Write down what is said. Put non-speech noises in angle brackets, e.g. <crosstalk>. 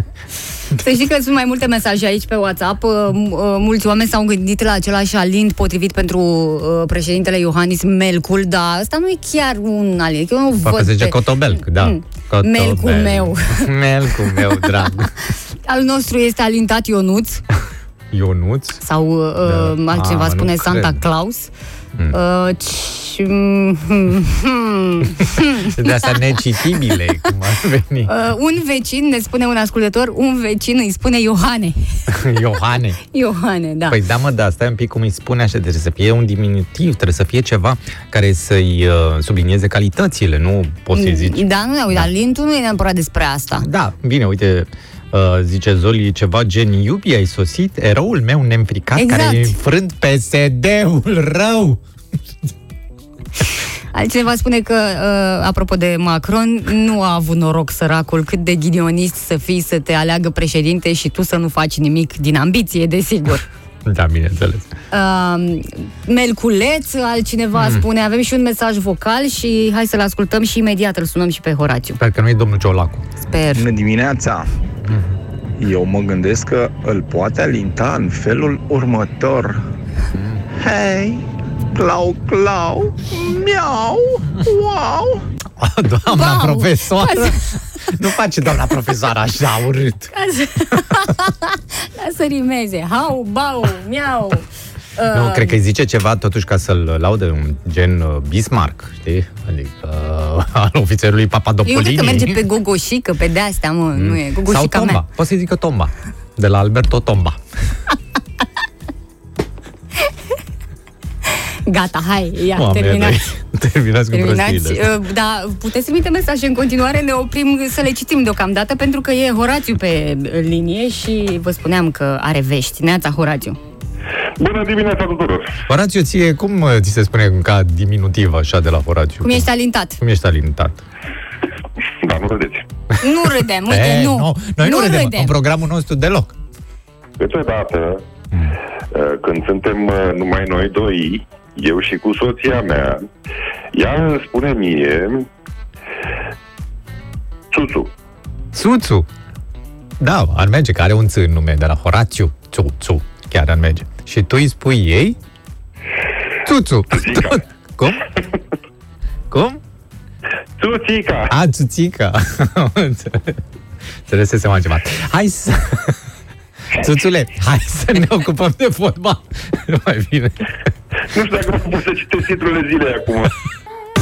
Să știi că sunt mai multe mesaje aici pe WhatsApp. Uh, m- uh, Mulți oameni s-au gândit la același alind potrivit pentru uh, președintele Iohannis Melcul, dar asta nu e chiar un alind. Eu nu Poate văd zice pe... Cotobelc, da. Mm. Cotobelc. Melcul meu. <laughs> Melcul meu, drag. Al nostru este alintat Ionuț Ionuț. sau uh, Da. altcineva Ah, nu spune Santa cred. Claus. Mm. Uh, ci- mm, <laughs> De astea necitibile, cum ar veni. Uh, un vecin, ne spune un ascultător, un vecin îi spune Iohane. <laughs> Iohane. Iohane, da. Păi da, mă, da, stai un pic cum îi spune așa, trebuie să fie un diminutiv, trebuie să fie ceva care să-i uh, sublinieze calitățile, nu poți să-i zici. Da, nu, uite, alintul nu e neapărat despre asta. Da, bine, uite, uh, zice Zoli ceva gen iubi, ai sosit, eroul meu neînfricat Exact. care e înfrânt PSD-ul rău. <laughs> Altcineva spune că, uh, apropo de Macron, nu a avut noroc săracul cât de ghidionist să fii să te aleagă președinte și tu să nu faci nimic din ambiție, desigur. <laughs> Da, bineînțeles. Uh, Melculeț, altcineva mm. spune, avem și un mesaj vocal și hai să-l ascultăm și imediat îl sunăm și pe Horațiu. Sper că nu e domnul Ciolacu. Sper. Bună dimineața! Eu mă gândesc că îl poate alinta în felul următor. Hei, clau, clau, miau, wow! Doamna Bau! profesoară! Nu face doamna profesoară așa urât. Ca să, <laughs> ca să rimeze. Hau, bau, miau. Nu, Uh, cred că îi zice ceva totuși ca să-l laude un gen uh, Bismarck, știi? Adică uh, al ofițerului Eu Papadopolini. cred că merge pe gogoșică, pe de-astea, mă, nu e Mm. Sau gogoșica Tomba. mea. Poți să-i zică Tomba. De la Alberto Tomba. <laughs> Gata, hai, ia, Doamne, terminați. dai- <laughs> Terminați cu Terminați. prostiile astea. Uh, Da, puteți trimite mesaje în continuare, ne oprim să le citim deocamdată, pentru că e Horațiu pe linie și vă spuneam că are vești. Neața, Horațiu. Bună dimineața tuturor! Horațiu, ție, cum uh, ți se spune ca diminutiv așa de la Horațiu? Cum ești alintat? Cum ești alintat? Da, nu râdeți. Nu râdem, uite, <laughs> E, nu. nu. Noi nu, nu râdem râdem. în programul nostru deloc. Câteodată, uh, când suntem uh, numai noi doi, eu și cu soția mea, ea îmi spune mie Țuțu. Țuțu. Da, ar merge, că are un ț în nume de la Horațiu. Țuțu. Chiar ar merge. Și tu îi spui ei? Țuțu. Țuțica. <laughs> Cum? Cum? Țuțica! A, țuțica. <laughs> Înțelesesem altceva. Hai să... <laughs> Țuțule, hai să ne ocupăm de fotbal. Nu mai bine. Nu știu dacă mă pot să citesc titlurile zilei acum.